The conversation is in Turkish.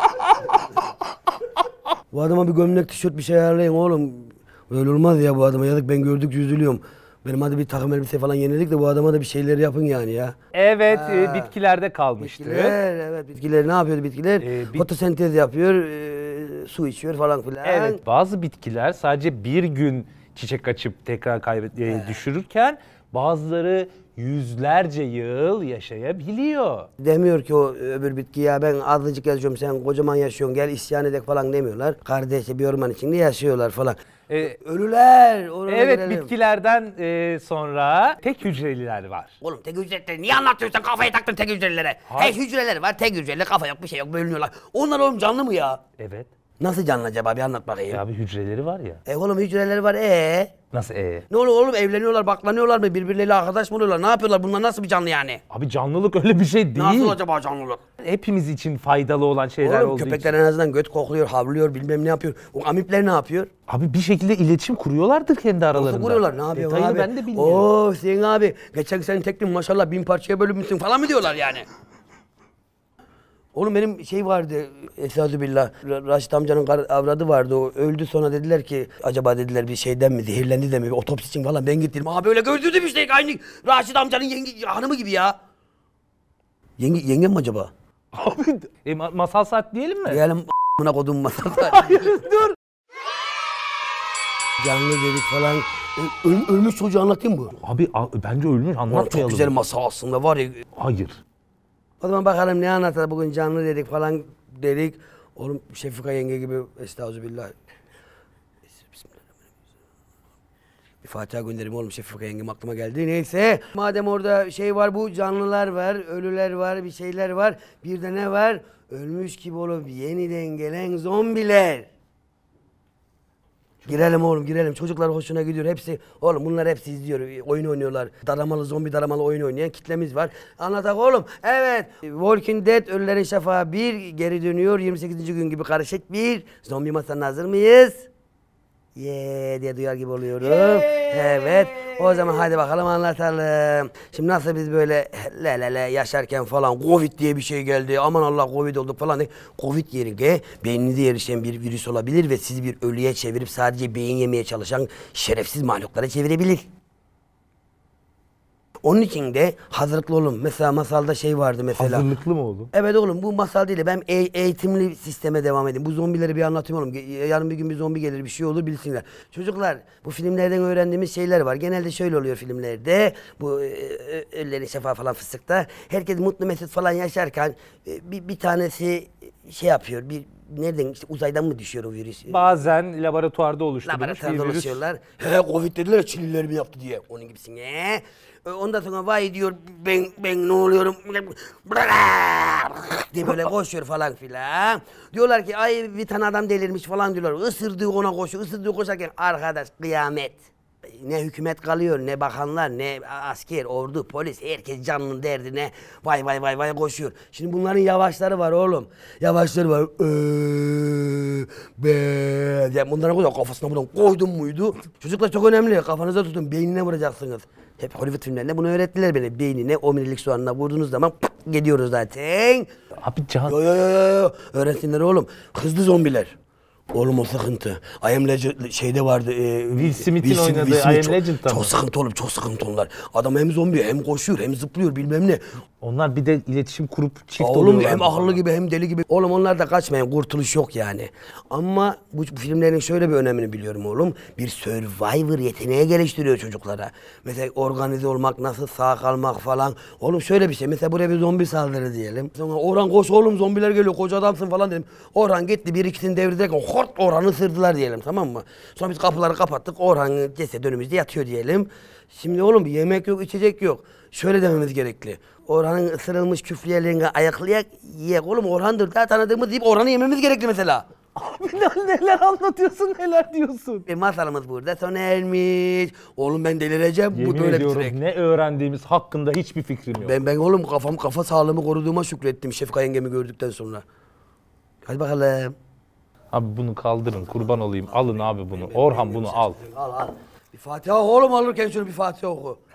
Bu adama bir gömlek tişört bir şey ayarlayın oğlum. Öyle olmaz ya bu adama yazık ben gördükçe üzülüyorum. Benim hadi bir takım elbise falan yeniledik de bu adama da bir şeyler yapın yani ya. Evet, Ha. e, bitkilerde kalmıştı. Bitkiler evet bitkiler ne yapıyor bitkiler? Ee, bit- Fotosentez yapıyor, e, su içiyor falan filan. Evet, bazı bitkiler sadece bir gün çiçek açıp tekrar kaybet e, düşürürken bazıları yüzlerce yıl yaşayabiliyor. Demiyor ki o öbür bitki ya ben azıcık yaşıyorum sen kocaman yaşıyorsun gel isyan edek falan demiyorlar. Kardeşi bir orman içinde yaşıyorlar falan. Ee, Ölüler. oraya Evet, girelim. bitkilerden e, sonra tek hücreliler var. Oğlum tek hücreleri niye anlatıyorsun kafayı taktın tek hücrelere? Hayır. Tek hücreler var tek hücreli kafa yok bir şey yok bölünüyorlar. Onlar oğlum canlı mı ya? Evet. Nasıl canlı acaba bir anlat bakayım. Ya bir hücreleri var ya. E oğlum hücreleri var ee? Nasıl e? Ne oluyor oğlum evleniyorlar baklanıyorlar mı birbirleriyle arkadaş mı oluyorlar ne yapıyorlar bunlar nasıl bir canlı yani? Abi canlılık öyle bir şey değil. Nasıl acaba canlılık? Hepimiz için faydalı olan şeyler Oğlum olduğu köpekler için. en azından göt kokluyor, havlıyor, bilmem ne yapıyor. O amipler ne yapıyor? Abi bir şekilde iletişim kuruyorlardır kendi aralarında. Nasıl kuruyorlar? Ne yapıyor Detayını abi? ben de bilmiyorum. Oo Hüseyin abi, geçen sene teknin maşallah bin parçaya bölünmüşsün falan mı diyorlar yani? Oğlum benim şey vardı, Estağfirullah, Ra- Raşit amcanın avradı vardı, o öldü sonra dediler ki, acaba dediler bir şeyden mi, zehirlendi de mi, otopsi için falan ben gittim. Abi öyle gördürdüm işte, aynı Raşit amcanın yenge, hanımı gibi ya. Yenge, yengem mi acaba? Abi e, ma- masal saat diyelim mi? Diyelim buna kodum masada. Hayır dur. Canlı dedik falan. Ö- öl- ölmüş çocuğu anlatayım mı? Abi a- bence ölmüş anlatmayalım. çok güzel masal aslında var ya. Hayır. O zaman bakalım ne anlatar bugün canlı dedik falan dedik. Oğlum Şefika yenge gibi estağfurullah. Bir Fatiha gönderim oğlum Şefika yengem aklıma geldi. Neyse. Madem orada şey var bu canlılar var, ölüler var, bir şeyler var. Bir de ne var? Ölmüş gibi olup yeniden gelen zombiler. Girelim oğlum girelim. Çocuklar hoşuna gidiyor. Hepsi oğlum bunlar hepsi izliyor. Oyun oynuyorlar. Daramalı zombi daramalı oyun oynayan kitlemiz var. Anlatak oğlum. Evet. Walking Dead Ölülerin Şafağı 1 geri dönüyor. 28. gün gibi karışık bir. Zombi masanına hazır mıyız? Ye diye duyar gibi oluyorum. Evet. O zaman hadi bakalım anlatalım. Şimdi nasıl biz böyle le le le yaşarken falan Covid diye bir şey geldi. Aman Allah Covid olduk falan diye. Covid yerine beyninize yerleşen bir virüs olabilir ve sizi bir ölüye çevirip sadece beyin yemeye çalışan şerefsiz mahluklara çevirebilir. Onun için de hazırlıklı olun. Mesela masalda şey vardı mesela. Hazırlıklı mı oğlum? Evet oğlum bu masal değil de ben e- eğitimli sisteme devam edeyim. Bu zombileri bir anlatayım oğlum. Ge- Yarın bir gün bir zombi gelir bir şey olur bilsinler. Çocuklar bu filmlerden öğrendiğimiz şeyler var. Genelde şöyle oluyor filmlerde. Bu e, e, ölülerin şefa falan fıstıkta. Herkes mutlu mesut falan yaşarken e, bir, bir tanesi şey yapıyor. Bir nereden işte uzaydan mı düşüyor o virüs? Bazen laboratuvarda oluşturulmuş bir Laboratuvarda virüs. dolaşıyorlar. He Covid dediler Çinliler mi yaptı diye. Onun gibisine. E, Ondan sonra vay diyor ben ben ne oluyorum diye böyle koşuyor falan filan. Diyorlar ki ay bir tane adam delirmiş falan diyorlar. Isırdığı ona koşuyor. Isırdığı koşarken arkadaş kıyamet. Ne hükümet kalıyor, ne bakanlar, ne asker, ordu, polis, herkes canının derdine vay vay vay vay koşuyor. Şimdi bunların yavaşları var oğlum. Yavaşları var. Ee, be. Yani bunlara koyuyor kafasına buradan koydum muydu? Çocuklar çok önemli. Kafanıza tutun. Beynine vuracaksınız. Hep Hollywood filmlerinde bunu öğrettiler beni. Beynine omurilik soğanına vurduğunuz zaman gidiyoruz zaten. Abi can Yo yo yo yo yo. Öğretsinler oğlum. Hızlı zombiler. Oğlum o sıkıntı. I Am Legend şeyde vardı. E, Will Smith'in Smith- oynadığı Will Smith I Am çok-? Çok sıkıntı oğlum çok sıkıntı onlar. Adam hem zombi hem koşuyor hem zıplıyor bilmem ne. Onlar bir de iletişim kurup çift Oğlum oluyorlar. hem akıllı gibi hem deli gibi. Oğlum onlar da kaçmayın kurtuluş yok yani. Ama bu, filmlerin şöyle bir önemini biliyorum oğlum. Bir survivor yeteneği geliştiriyor çocuklara. Mesela organize olmak, nasıl sağ kalmak falan. Oğlum şöyle bir şey. Mesela buraya bir zombi saldırı diyelim. Sonra Orhan koş oğlum zombiler geliyor koca adamsın falan dedim. Orhan gitti bir ikisini devirderken hort Orhan'ı ısırdılar diyelim tamam mı? Sonra biz kapıları kapattık. Orhan ceset önümüzde yatıyor diyelim. Şimdi oğlum bir yemek yok içecek yok. Şöyle dememiz gerekli. Orhan'ın ısırılmış küflüyelerini ayaklayak yiyek oğlum Orhan'dır daha tanıdığımız deyip Orhan'ı yememiz gerekli mesela. Abi neler anlatıyorsun neler diyorsun. E, masalımız burada sona ermiş. Oğlum ben delireceğim. Yemin Bu böyle ediyorum bitirek. ne öğrendiğimiz hakkında hiçbir fikrim yok. Ben ben oğlum kafam kafa sağlığımı koruduğuma şükrettim Şefika yengemi gördükten sonra. Hadi bakalım. Abi bunu kaldırın kurban olayım alın abi bunu. Orhan bunu al. Al al. Bir Fatiha oğlum alırken şunu bir Fatiha oku.